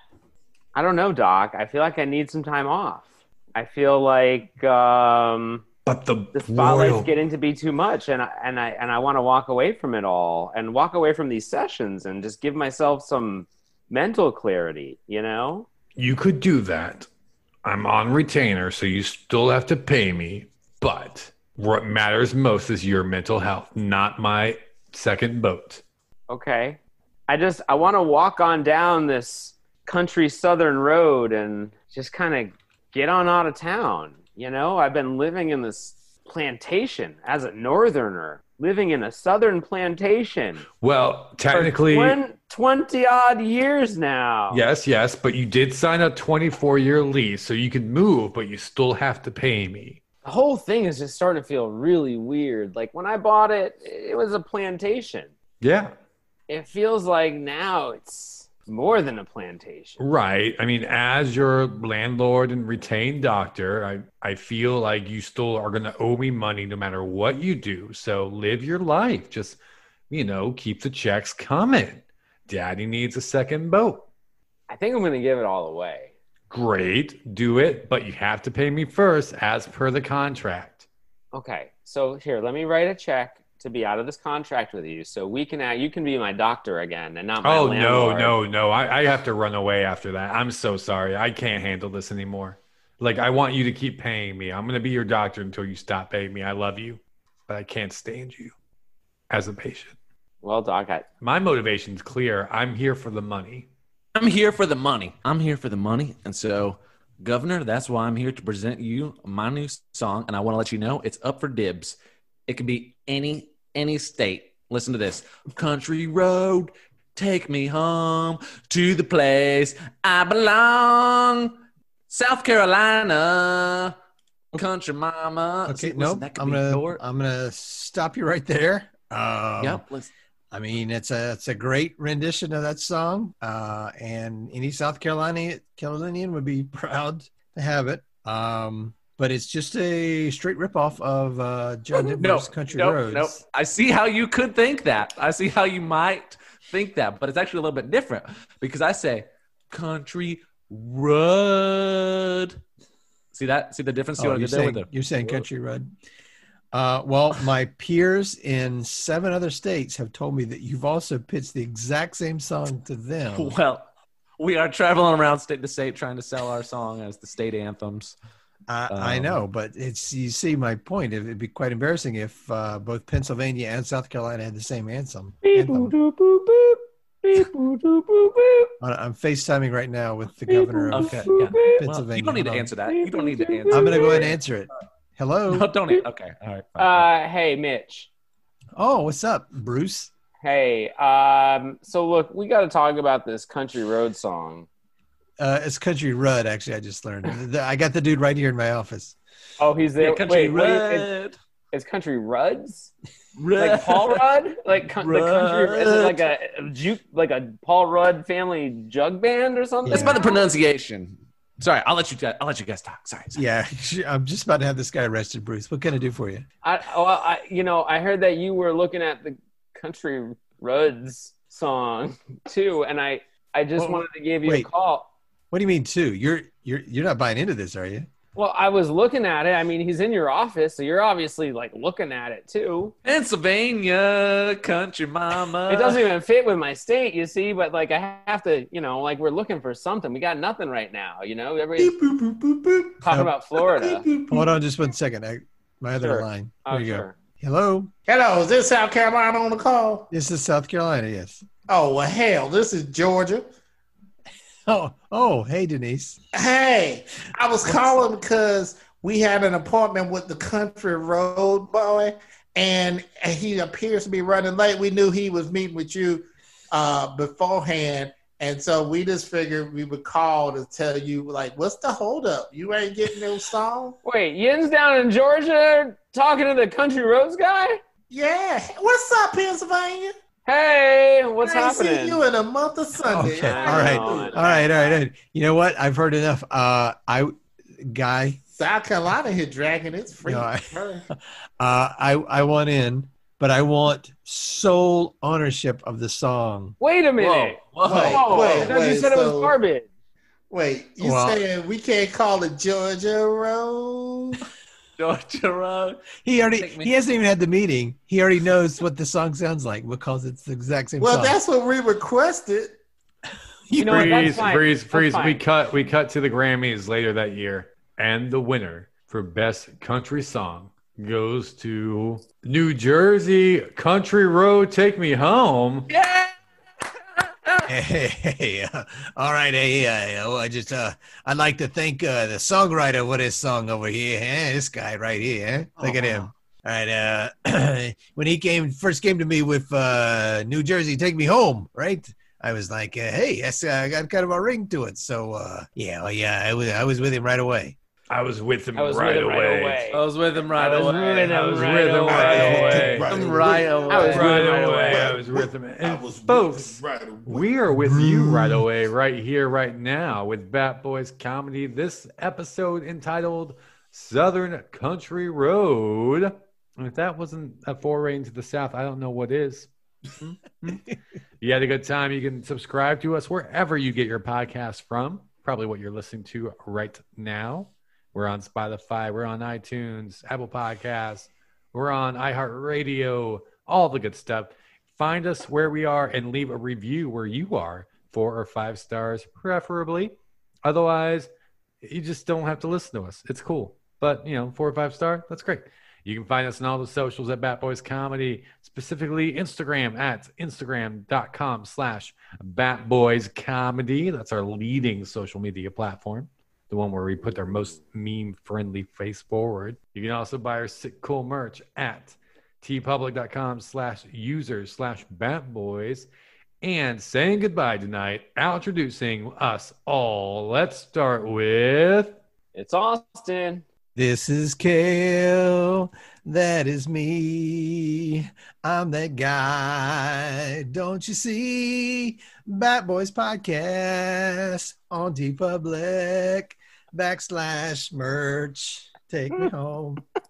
I don't know, Doc. I feel like I need some time off. I feel like um, But the, the spotlight's royal, getting to be too much, and I, and I and I want to walk away from it all and walk away from these sessions and just give myself some mental clarity. You know. you could do that. I'm on retainer, so you still have to pay me. But what matters most is your mental health, not my second boat. Okay. I just I want to walk on down this country southern road and just kind of get on out of town. You know, I've been living in this plantation as a northerner, living in a southern plantation Well, technically, for 20 odd years now. yes, yes, but you did sign a 24 year lease, so you can move, but you still have to pay me. The whole thing is just starting to feel really weird. Like when I bought it, it was a plantation. Yeah. It feels like now it's more than a plantation. Right. I mean, as your landlord and retained doctor, I, I feel like you still are going to owe me money no matter what you do. So live your life. Just, you know, keep the checks coming. Daddy needs a second boat. I think I'm going to give it all away. Great. Do it. But you have to pay me first as per the contract. Okay, so here, let me write a check to be out of this contract with you, so we can act, you can be my doctor again and not my oh, landlord. no, no, no. I, I have to run away after that. I'm so sorry. I can't handle this anymore. Like, I want you to keep paying me. I'm going to be your doctor until you stop paying me. I love you, but I can't stand you as a patient. Well, doc, I, My motivation's clear. I'm here for the money. I'm here for the money. I'm here for the money. And so, Governor, that's why I'm here to present you my new song. And I want to let you know it's up for dibs. It could be any any state. Listen to this. Country road, take me home to the place I belong. South Carolina, country mama. Okay, See, listen, nope. that could I'm be gonna your- I'm gonna stop you right there. Um, Yep. listen. I mean, it's a it's a great rendition of that song, uh, and any South Carolina Carolinian would be proud to have it. Um, but it's just a straight ripoff of uh, John Denver's Country Roads. I see how you could think that. I see how you might think that, but it's actually a little bit different because I say country road. See that? See the difference? See Oh, what I you're, did there with saying, the- you're saying Country Road. Uh, well, my peers in seven other states have told me that you've also pitched the exact same song to them. Well, we are traveling around state to state trying to sell our song as the state anthems. I, I Um, know, but it's you see my point. It, would be quite embarrassing if uh, both Pennsylvania and South Carolina had the same anthem. anthem. I- I'm FaceTiming right now with the governor of Okay. Yeah. Well, Pennsylvania. you don't need to Hold on. answer that. You don't need to answer. I'm going to go ahead and answer it. Hello. No, don't. e- Okay. All right. fine. Uh, hey, Mitch. Oh, what's up, Bruce? Hey, um, so look, we got to talk about this country road song. Uh, it's Country Rudd. Actually, I just learned. Th- I got the dude right here in my office. Oh, he's there. Yeah, country Wait, what is- it's, road. it's country Rudds, Rudd. like Paul Rudd, like co- the country, is it like a juke, like a Paul Rudd family jug band or something. It's about the pronunciation. Sorry, I'll let you guys. I'll let you guys talk. Sorry. sorry. Yeah, I'm just about to have this guy arrested, Bruce. What can I do for you? I, oh, I, you know, I heard that you were looking at the country Rudds song too, and I, I just Well, wanted to give you wait. a call. What do you mean, two? You're you're you're not buying into this, are you? Well, I was looking at it. I mean, he's in your office, so you're obviously like looking at it too. Pennsylvania country mama. It doesn't even fit with my state, you see. But like, I have to, you know, like we're looking for something. We got nothing right now, you know. Everybody's talking about Florida. Hold on, just one second. I, my other Sure. line. There Oh, you go. sure. Hello, Hello, is this South Carolina on the call? this is South Carolina. Yes. Oh well, hell, this is Georgia. Oh, oh, hey Denise. Hey, I was calling because we had an appointment with the country road boy, and he appears to be running late. We knew he was meeting with you uh, beforehand, and so we just figured we would call to tell you, like, what's the holdup? You ain't getting no song? Wait, Yin's down in Georgia talking to the country roads guy. Yeah, what's up, Pennsylvania? Hey, what's I ain't happening? seen you in a month of Sunday. Okay, How all you right. doing? All right, all right, all right. You know what? I've heard enough. Uh, I, guy, South Carolina here dragging its free. No, I- uh, I I want in, but I want sole ownership of the song. Wait a Whoa. minute. Whoa. Whoa, Wait, Oh, I thought you wait, said it was so- garbage. Wait, you Well- saying we can't call it Georgia Road? Georgia road. He already Take me- he hasn't even had the meeting. He already knows what the song sounds like because it's the exact same Well, song. that's what we requested. You know what? freeze, That's fine. freeze, That's freeze. We fine. cut, we cut to the Grammys later that year, and the winner for best country song goes to New Jersey Country Road. Take me home. Yeah. Hey, hey, hey, uh, all right, hey, uh, well, I just uh, I'd like to thank uh, the songwriter for this song over here, eh? this guy right here. Eh? Look at him. All right, uh, when he came first came to me with uh, New Jersey, take me home, right? I was like, uh, hey, that's uh, got kind of a ring to it. So uh, yeah, oh, yeah, I was I was with him right away. I was with him I was right with him away. right I away. was with him right I was away. with I him was right with him right away. away. Him right away. I was with Right him right away. away. I was with him. And was with folks, him right away. we are with you right away, right here, right now, with Bat Boys Comedy. This episode entitled Southern Country Road. And If that wasn't a foray into the South, I don't know what is. Hmm? you had a good time. You can subscribe to us wherever you get your podcast from, probably what you're listening to right now. We're on Spotify, we're on iTunes, Apple Podcasts, we're on iHeartRadio, all the good stuff. Find us where we are and leave a review where you are, four or five stars, preferably. Otherwise, you just don't have to listen to us. It's cool. But, you know, four or five star, that's great. You can find us on all the socials at Bat Boys Comedy, specifically Instagram at Instagram.com slash Bat Boys Comedy. That's our leading social media platform, the one where we put our most meme friendly face forward. You can also buy our sick cool merch at tpublic.com slash users slash Bat Boys. And saying goodbye tonight, introducing us all. Let's start with. It's Austin. This is Kale. That is me. I'm that guy. Don't you see? Bat Boys Podcast on Public backslash merch. Take me home.